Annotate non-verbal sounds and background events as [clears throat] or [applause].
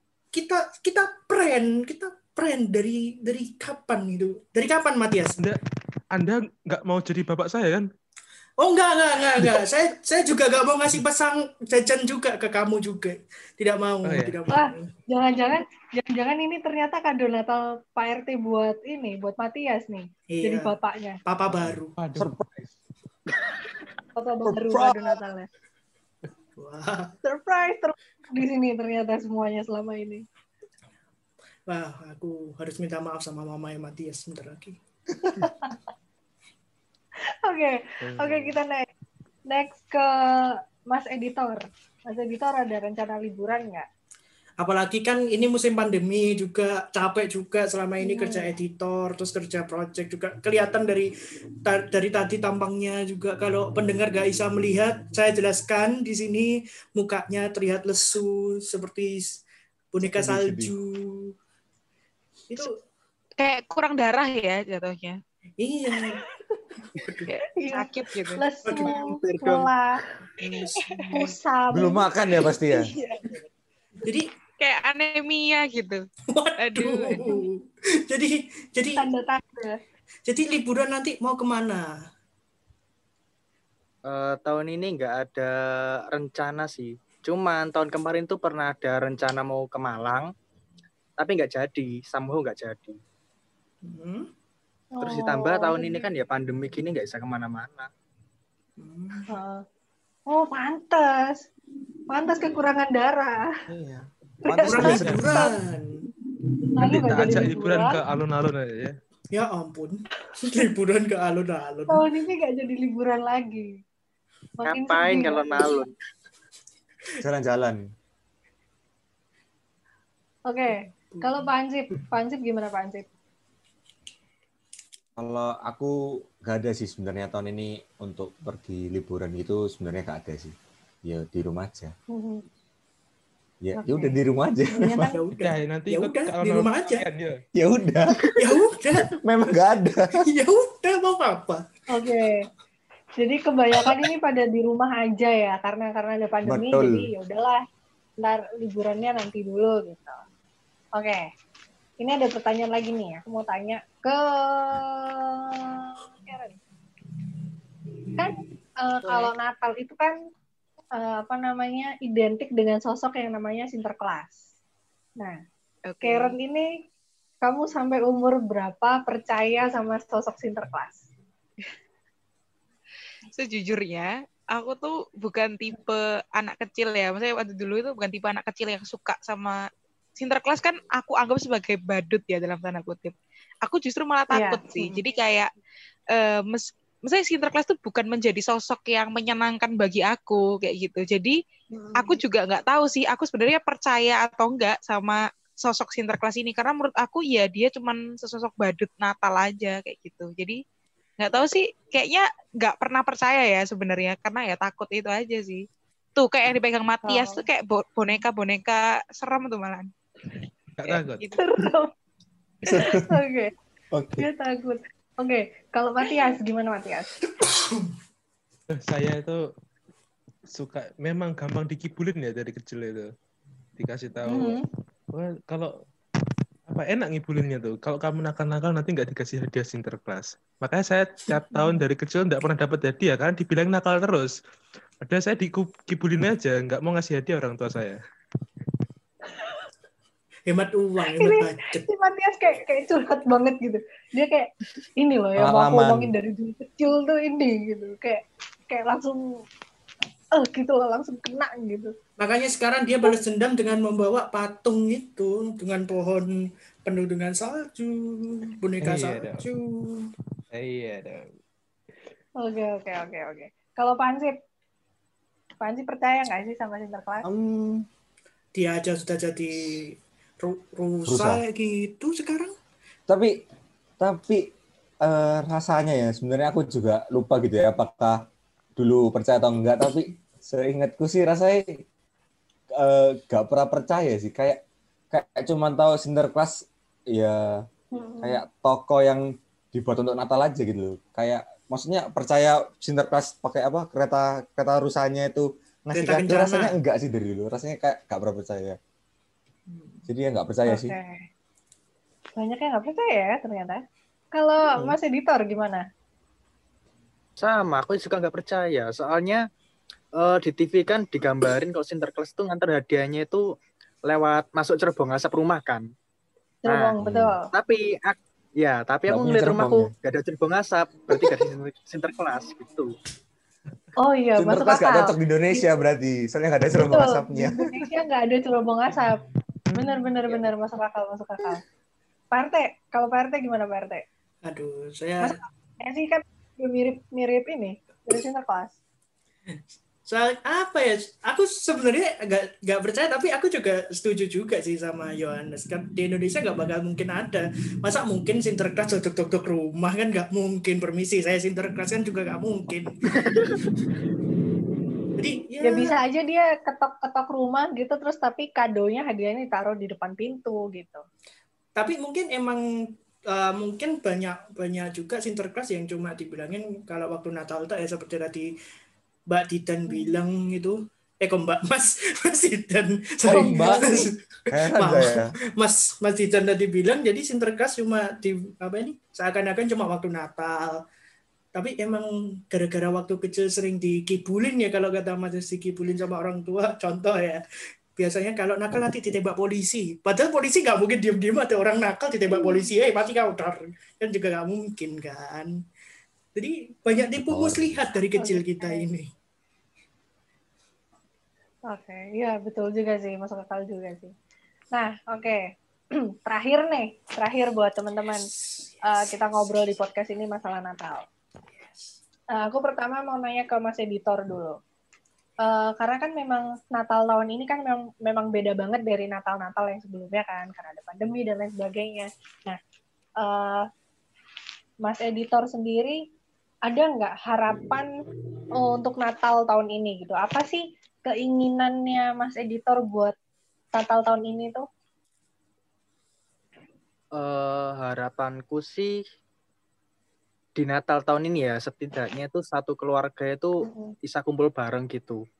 Kita kita friend, kita friend dari dari kapan itu? Dari kapan Matias? Anda Anda nggak mau jadi bapak saya kan? Oh enggak, enggak, enggak, enggak. Saya saya juga enggak mau ngasih pasang jajan juga ke kamu juga. Tidak mau, Oh, iya. tidak Wah. mau. Jangan-jangan jangan-jangan ini ternyata kado Natal Pak RT buat ini, buat Matias nih. Jadi Iya. bapaknya. Papa baru. Waduh. Surprise. Bapak baru Surprise. kado Natalnya. Wah, Surprise ter di sini ternyata semuanya selama ini. wah, aku harus minta maaf sama mama yang Matias sebentar lagi. [laughs] Oke, oke kita next. Next ke Mas Editor. Mas Editor ada rencana liburan nggak? Apalagi kan ini musim pandemi juga capek juga selama ini Hmm. kerja editor terus kerja project juga kelihatan dari ta- dari tadi tampangnya juga kalau pendengar gak bisa melihat saya jelaskan di sini mukanya terlihat lesu seperti boneka salju itu Kayak kurang darah ya jatuhnya. iya Iya. Sakit gitu. Lesu, Aduh, lelah, kusam. Belum makan ya pasti ya. Iya. jadi Kayak anemia gitu. Aduh, waduh jadi jadi Tanda-tanda. jadi liburan nanti mau ke mana Eh, tahun ini nggak ada rencana sih. Cuman tahun kemarin tuh pernah ada rencana mau ke Malang, tapi nggak jadi, somehow nggak jadi. Hmm, Terus Oh, ditambah tahun ini jadi- kan ya pandemi gini nggak bisa ke mana-mana. hmm. Oh, pantas. Pantas kekurangan darah. Iya. Pantas liburan Nanti jadi ajak liburan ke alun-alun aja ya. ya ampun [laughs] liburan ke alun-alun Tahun ini nggak jadi liburan lagi. Makin Ngapain sedih. kalau nalun? Jalan-jalan. Oke, kalau Pak Ansip, Pak Ansip gimana Pak Ansip? Kalau aku gak ada sih sebenarnya tahun ini untuk pergi liburan gitu sebenarnya gak ada sih. Ya di rumah aja. Mhm. Ya, Oke. ya udah di rumah aja. Iya ya udah Ya, nanti Ya ikut udah, di rumah aja. ya. Ya udah, ya udah [laughs] memang gak ada. [laughs] ya udah mau apa Oke. Jadi kebanyakan ini pada di rumah aja ya, karena karena ada pandemi, Betul. jadi ya udahlah, ntar liburannya nanti dulu gitu. Oke. Ini ada pertanyaan lagi nih, aku mau tanya ke Karen. Kan eh, kalau Natal itu kan eh, apa namanya identik dengan sosok yang namanya Sinterklas. Nah, Oke. Karen ini kamu sampai umur berapa percaya sama sosok Sinterklas? Sejujurnya, aku tuh bukan tipe anak kecil ya. Maksudnya waktu dulu itu bukan tipe anak kecil yang suka sama Sinterklas kan aku anggap sebagai badut ya dalam tanda kutip. Aku justru malah Iya. takut sih. Hmm. Jadi kayak eh mes, maksudnya Sinterklas tuh bukan menjadi sosok yang menyenangkan bagi aku kayak gitu. Jadi aku juga nggak tahu sih aku sebenarnya percaya atau enggak sama sosok Sinterklas ini karena menurut aku ya dia cuman sesosok badut Natal aja kayak gitu. Jadi nggak tahu sih kayaknya nggak pernah percaya ya sebenarnya karena ya takut itu aja sih. Tuh kayak yang dipegang Matias Oh. tuh kayak bo- boneka-boneka serem tuh malah. Gak Kayak takut. gitu. [laughs] Oke, Oke. dia takut. Oke, kalau Matias gimana Matias? Eh, Saya itu suka memang gampang dikibulin ya dari kecil itu. Dikasih tahu, Mhm. wah kalau apa enak ngibulinnya tuh. Kalau kamu nakal-nakal nanti nggak dikasih hadiah Sinterklas. Makanya saya tiap tahun dari kecil nggak pernah dapat hadiah karena dibilang nakal terus. Padahal saya dikibulin aja, nggak mau ngasih hadiah orang tua saya. Hemat uang hemat Ini- budget Si Matias kayak kayak curhat banget gitu. Dia kayak ini loh yang mau ngomongin dari dulu kecil tuh ini gitu. Kayak kayak langsung eh gitu loh langsung kena gitu. makanya sekarang dia balas dendam dengan membawa patung itu dengan pohon penuh dengan salju boneka Iya, salju Iya dong. Oke oke oke oke. Kalau Pansip, Pansip percaya nggak sih sama Sinterklas? Hmm, dia aja sudah jadi ru- Rusa. rusa gitu sekarang tapi tapi eh, rasanya ya sebenarnya aku juga lupa gitu ya apakah dulu percaya atau enggak tapi seingatku sih rasanya eh, gak pernah percaya sih kayak kayak cuman tahu Sinterklas ya Hmm. kayak toko yang dibuat untuk Natal aja gitu loh. Kayak maksudnya percaya Sinterklas pakai apa kereta kereta rusanya itu ngasih kencana. rasanya enggak sih dari dulu. Rasanya kayak gak pernah percaya. Jadi ya nggak percaya Oke. sih. Banyak yang nggak percaya ya ternyata. Kalau Hmm. Mas Editor gimana? Sama, aku juga nggak percaya. Soalnya eh, di TV kan digambarin kalau Sinterklas tuh ngantar hadiahnya itu lewat masuk cerobong asap rumah kan. Cerobong, Nah, betul. Tapi ak- ya, tapi aku ngeliat rumahku ya? gak ada cerobong asap, berarti gak ada [laughs] Sinter- Sinterklas gitu. Oh iya, masuk Sinterklas nggak akal. cocok di Indonesia berarti, soalnya nggak ada cerobong Betul. asapnya. Di Indonesia nggak ada cerobong asap. Bener, bener, bener. Masuk akal, masuk akal. Pak RT, kalau Pak RT gimana Pak RT? Aduh, saya Ya sih kan mirip-mirip ini, dari Sinterklas. soal apa ya? Aku sebenarnya agak nggak percaya, tapi aku juga setuju juga sih sama Yohanes. Kan di Indonesia nggak bakal mungkin ada. Masa mungkin Sinterklas dok-dok rumah kan nggak mungkin. Permisi, saya Sinterklas kan juga nggak mungkin. [laughs] Jadi ya, Ya bisa aja dia ketok-ketok rumah gitu, terus tapi kadonya hadiahnya ditaruh di depan pintu gitu. tapi mungkin emang uh, mungkin banyak banyak juga Sinterklas yang cuma dibilangin kalau waktu Natal itu ya seperti tadi Mbak Didan bilang itu eh kok Mbak? Mas Mas Didan. Sorry. Mbak? Mas, saya. Mas Mas Didan tadi bilang jadi Sinterklas cuma di apa ini? Seakan-akan cuma waktu Natal tapi emang gara-gara waktu kecil sering dikibulin ya kalau kata Mas dikibulin sama orang tua [laughs] contoh ya biasanya kalau nakal nanti ditembak polisi padahal polisi nggak mungkin diem-diem ada orang nakal ditembak polisi eh mati kau dar kan juga nggak mungkin kan jadi banyak tipu Oh. muslihat dari kecil kita ini Oke, iya betul juga sih, masuk akal juga sih. Nah, oke. [clears throat] terakhir nih, terakhir buat teman-teman. Eh, kita ngobrol di podcast ini masalah Natal. Eh, aku pertama mau nanya ke Mas Editor dulu. Eh, karena kan memang Natal tahun ini kan memang, memang beda banget dari Natal-Natal yang sebelumnya kan, karena ada pandemi dan lain sebagainya. Nah, eh, Mas Editor sendiri ada nggak harapan untuk Natal tahun ini gitu? Apa sih keinginannya Mas Editor buat Natal tahun ini tuh? Eh, harapanku sih di Natal tahun ini ya setidaknya itu satu keluarga itu bisa kumpul bareng gitu.